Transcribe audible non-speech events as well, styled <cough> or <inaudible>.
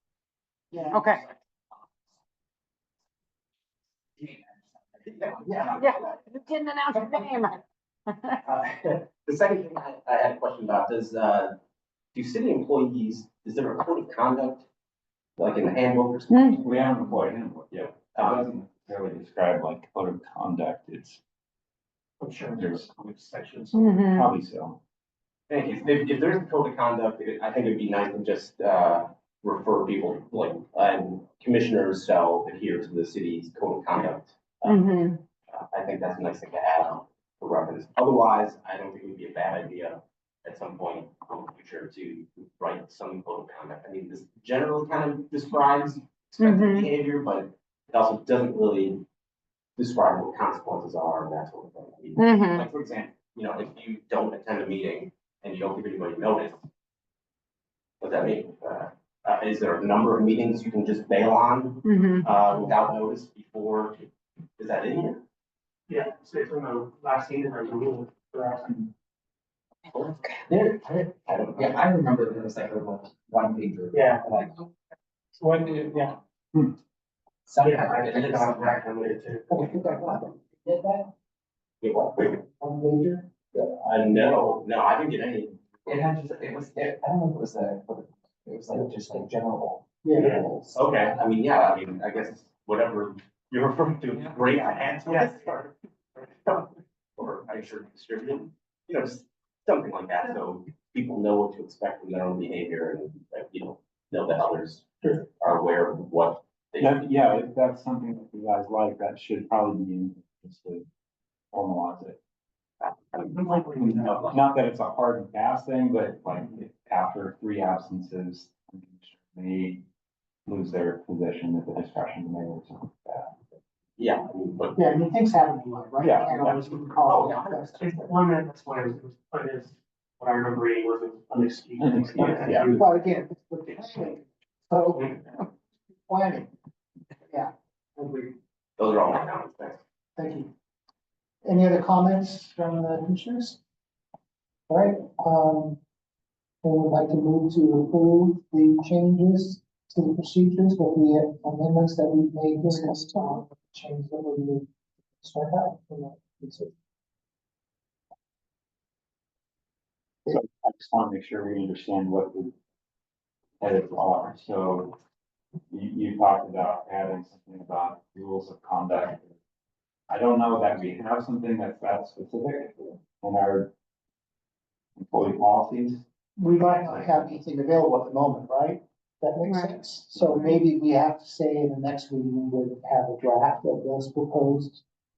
Yeah. okay, <laughs> Yeah. yeah, you didn't announce your name. Uh, <laughs> The second thing I, I had a question about is, uh, do city employees, is there a code of conduct? Like in the handbook or something? Mm-hmm. We have an employee handbook, yeah. It Um, doesn't necessarily describe like code of conduct, it's. I'm sure there's sections, Mhm. probably so. Thank you. If, if there's a code of conduct, it- I think it'd be nice to just, uh, refer people, like, and commissioners shall adhere to the city's code of conduct. Um, Mhm. Uh, I think that's a nice thing to add on for reference. Otherwise, I don't think it would be a bad idea at some point in the future to write some code of conduct. I mean, this generally kind of describes expected Mhm. behavior, but it also doesn't really describe what consequences are and that sort of thing. I mean, Mhm. Like, for example, you know, if you don't attend a meeting and you don't give anybody notice, what does that mean? Uh, uh, is there a number of meetings you can just bail on, Mhm. uh, without notice before? Is that in here? Yeah, so it's on the last scene of our rule. There, there- I don't know. yeah, I remember there was like a little one pager, Yeah, like hmm. so when, you- yeah. something. Yeah, I think I'm right, I'm with you. Oh, I think I got it. Did that Wait, what? Wait, one pager? Uh, no, no, I didn't get any. It had just, it was, it, I don't know if it was a, it was like just like general. Yeah. rules. Okay, I mean, yeah, I mean, I guess it's whatever you're referring to, great hands. Yes. Or or I sure distributed, you know, just something like that, so people know what to expect from their own behavior and, like, you know, know that others are aware of what they should That, yeah, if that's something that you guys like, that should probably be in, just to formalize it. Not that it's a hard and fast thing, but like if after three absences, they lose their position at the discretion of the mayor or something like that. Yeah, I mean, but, Yeah, I mean, things happen in life, right? Yeah. I don't always recall. oh, yeah, that's- It's one minute, that's why it was, but it's, what I remember reading was an excuse. An excuse, yeah. But again, it's the planning, so, planning, yeah, agree, those are all my comments, thanks. thank you. Any other comments from the commissioners? All right, um, I would like to move to approve the changes to the procedures with the amendments that we've made this last time, change that we struck out. from that. I just want to make sure we understand what the edits are. So you, you talked about adding something about rules of conduct. I don't know that we have something that's that specific in our employee policies. we might not have anything available at the moment, right? That makes Right. sense. So maybe we have to say in the next meeting, we would have a draft of those proposed.